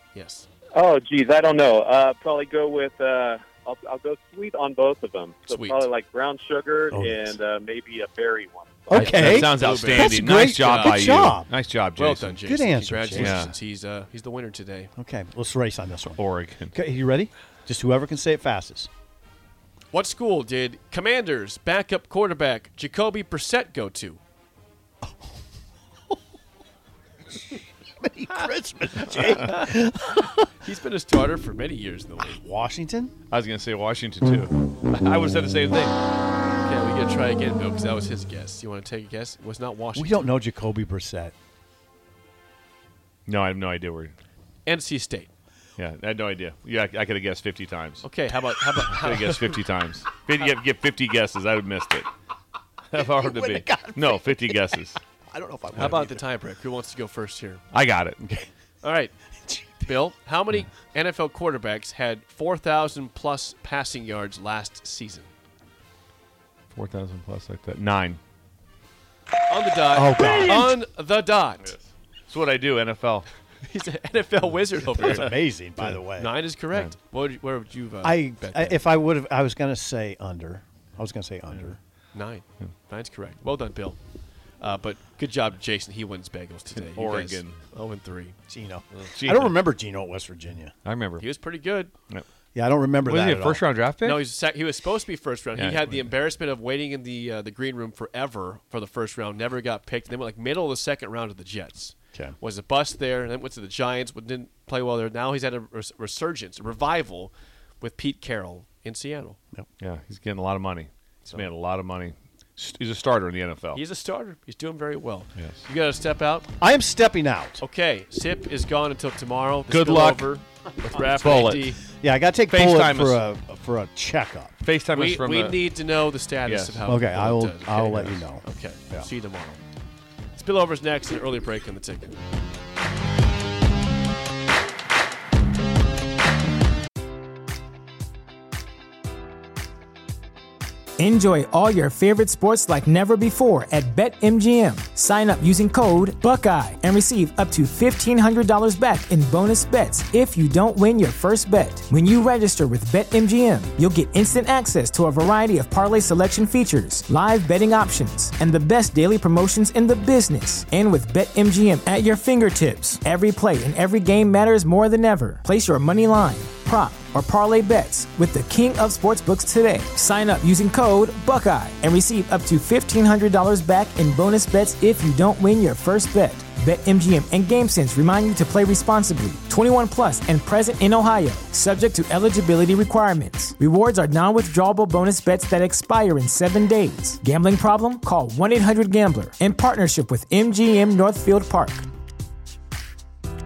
Yes. Oh, geez, I don't know. Uh, probably go with. Uh, I'll, I'll go sweet on both of them. So Sweet. probably like brown sugar Oh, yes. and uh, maybe a berry one. Okay. That sounds Blueberry. outstanding. That's nice great. job Good by job. you. Nice job, Jason. Well done, Jason. answer, Jason. Congratulations. Yeah. He's uh, he's the winner today. Okay, let's race on this one. Oregon. Okay, you ready? Just whoever can say it fastest. What school did Commanders backup quarterback Jacoby Brissett go to? Christmas, Jake. He's been a starter for many years in the league. Washington. I was going to say Washington, too. I would have said the same thing. Okay, we gotta try again, Bill, because that was his guess. You want to take a guess? It was not Washington. We don't know Jacoby Brissett. No, I have no idea where. NC State. Yeah, I had no idea. Yeah, I, I could have guessed 50 times. Okay, how about how about I how, could have guessed 50 times. 50, get, get 50 guesses. I would have missed it. How hard to be. No, 50 guesses. I don't know if I. how about the tiebreak? Who wants to go first here? I got it. All right, Bill. How many Hmm. NFL quarterbacks had four thousand plus passing yards last season? 4,000 plus like that. Nine. On the dot. Oh, God. On the dot. That's what I do, NFL. He's an NFL wizard over That's here. amazing, by the way. Nine is correct. What would you, where would you? Uh, I, bet I that? if I would have, I was gonna say under. I was gonna say under. Nine. Nine's correct. Well done, Bill. Uh, but good job, Jason. He wins bagels today. Oregon. Oh, and three. Gino. I Gino. don't remember Gino at West Virginia. I remember. He was pretty good. Yeah, I don't remember Was that. he at a all. first round draft pick? No, he's sec- he was supposed to be first round. Yeah, he he had the would've. embarrassment of waiting in the uh, the green room forever for the first round. Never got picked. Then went like middle of the second round to the Jets. Okay. Was a bust there. And then went to the Giants. But didn't play well there. Now he's had a res- resurgence, a revival, with Pete Carroll in Seattle. yeah, he's getting a lot of money. He's made a lot of money. St- He's a starter in the NFL. He's a starter. He's doing very well. Yes. You got to step out. I am stepping out. Okay, Sip is gone until tomorrow. The Good luck. spillover With Raph Bullet. and AD. Yeah, I got to take FaceTime Bullet for a for a checkup. FaceTime We, us from we uh, need to know the status Yes. of how. Okay, Bullet I will. does, okay? I will let you know. Okay, Yeah. see you tomorrow. Spillover's next, an early break on the ticket. Enjoy all your favorite sports like never before at BetMGM. Sign up using code Buckeye and receive up to $1,500 back in bonus bets if you don't win your first bet. When you register with BetMGM, you'll get instant access to a variety of parlay selection features, live betting options, and the best daily promotions in the business. And with BetMGM at your fingertips, every play and every game matters more than ever. Place your money line prop, or parlay bets with the king of sportsbooks today. Sign up using code Buckeye and receive up to $1,500 back in bonus bets if you don't win your first bet. BetMGM and GameSense remind you to play responsibly, 21 plus and present in Ohio, subject to eligibility requirements. Rewards are non withdrawable bonus bets that expire in seven days. Gambling problem? Call 1 800 Gambler in partnership with MGM Northfield Park.